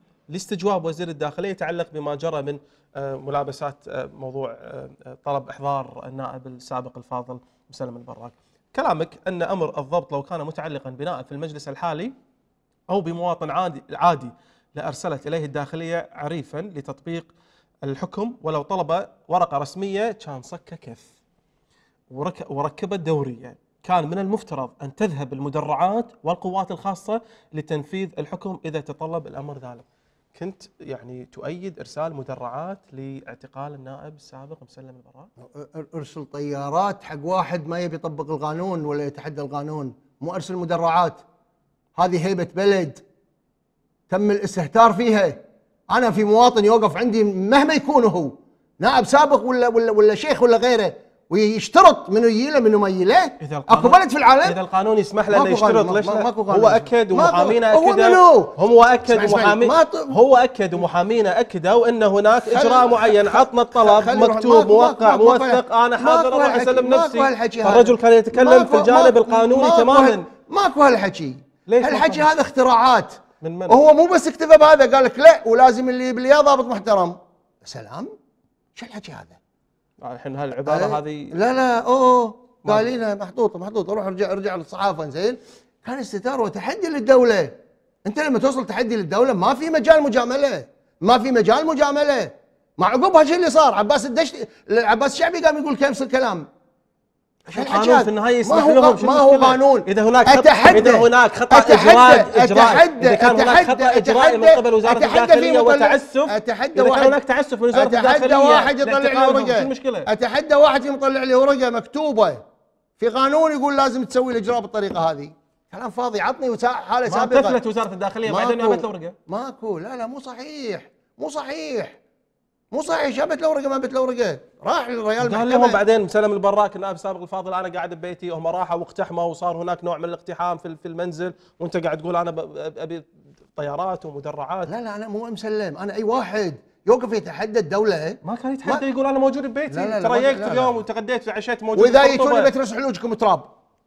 لاستجواب وزير الداخلية يتعلق بما جرى من آه، ملابسات آه، موضوع آه، طلب إحضار النائب السابق الفاضل مسلم البراك. كلامك أن أمر الضبط لو كان متعلقا بنائب في المجلس الحالي أو بمواطن عادي عادي لأرسلت إليه الداخلية عريفا لتطبيق الحكم ولو طلب ورقة رسمية كان صك كف ورك- وركبت دوريه كان من المفترض أن تذهب المدرعات والقوات الخاصة لتنفيذ الحكم إذا تطلب الأمر ذلك. كنت يعني تؤيد إرسال مدرعات لاعتقال النائب السابق مسلم البراك؟ أرسل طيارات حق واحد ما يبي يطبق القانون ولا يتحدى القانون. مو أرسل مدرعات. هذه هيبة بلد. تم الاستهتار فيها. أنا في مواطن يوقف عندي مهما يكون هو. نائب سابق ولا ولا ولا شيخ ولا غيره. ويشترط منو يجي منو ما إذا أكو بلد في العالم إذا القانون يسمح له يشترط ليش؟ ماكو قانون. هو أكد ومحامينا هو أكدوا؟ هو اكد اسمع- اسمع، ومحامي ما ط- هو أكد ومحامينا أكدوا إن هناك إجراء معين عطنا الطلب مكتوب موقع موثق أنا حاضر أروح أسلم نفسي. الرجل كان يتكلم في الجانب القانوني تماما ماكو هالحكي ليش هالحكي؟ هذا اختراعات من من؟ وهو مو بس اكتفى بهذا قال لك لا ولازم اللي باليا ضابط محترم سلام شو الحكي هذا؟ الحين هالعباره أي- هذه لا لا أوه ما- قال لنا محطوط محطوط. روح أرجع أرجع للصحافة زين كان استتار وتحدي للدولة. أنت لما توصل تحدي للدولة ما في مجال مجاملة. ما في مجال مجاملة. مع عقبها شو اللي صار. عباس الدشتي عباس الشعبي قام يقول كم الكلام الحكي القانون؟ في النهاية ما يسمح هو لهم قا- شو ما هو؟ قانون إذا هناك خطأ أتحدى إذا هناك خطأ أتحدى- إجرائي إذا كان هناك خطأ إجرائي من قبل وزارة الداخلية وتعسف كان واحد- هناك تعسف من وزارة أتحدى الداخلية واحد يطلع لي ورقه؟ أتحدى واحد يطلع لي ورقة مكتوبة في قانون يقول لازم تسوي الإجراء بالطريقة هذه كلام فاضي عطني حالة ما سابقة امتثلت وزارة الداخلية بعدين جابت له ورقة ماكو لا لا مو صحيح مو صحيح مو صحيح جابت له ورقه ما جابت له ورقه راح للريال قال لهم بعدين مسلم البراك النائب السابق الفاضل أنا قاعد ببيتي هم راحوا واقتحموا وصار هناك نوع من الاقتحام في في المنزل. وأنت قاعد تقول أنا أبي طيارات ومدرعات. لا لا أنا مو مسلم. أنا أي واحد يوقف يتحدى الدولة. ما كان يتحدى ما- يقول أنا موجود ببيتي. لا اليوم. وتغديت وعشيت موجود وإذا بالقرطبة. يجون بترس حلوجكم تراب.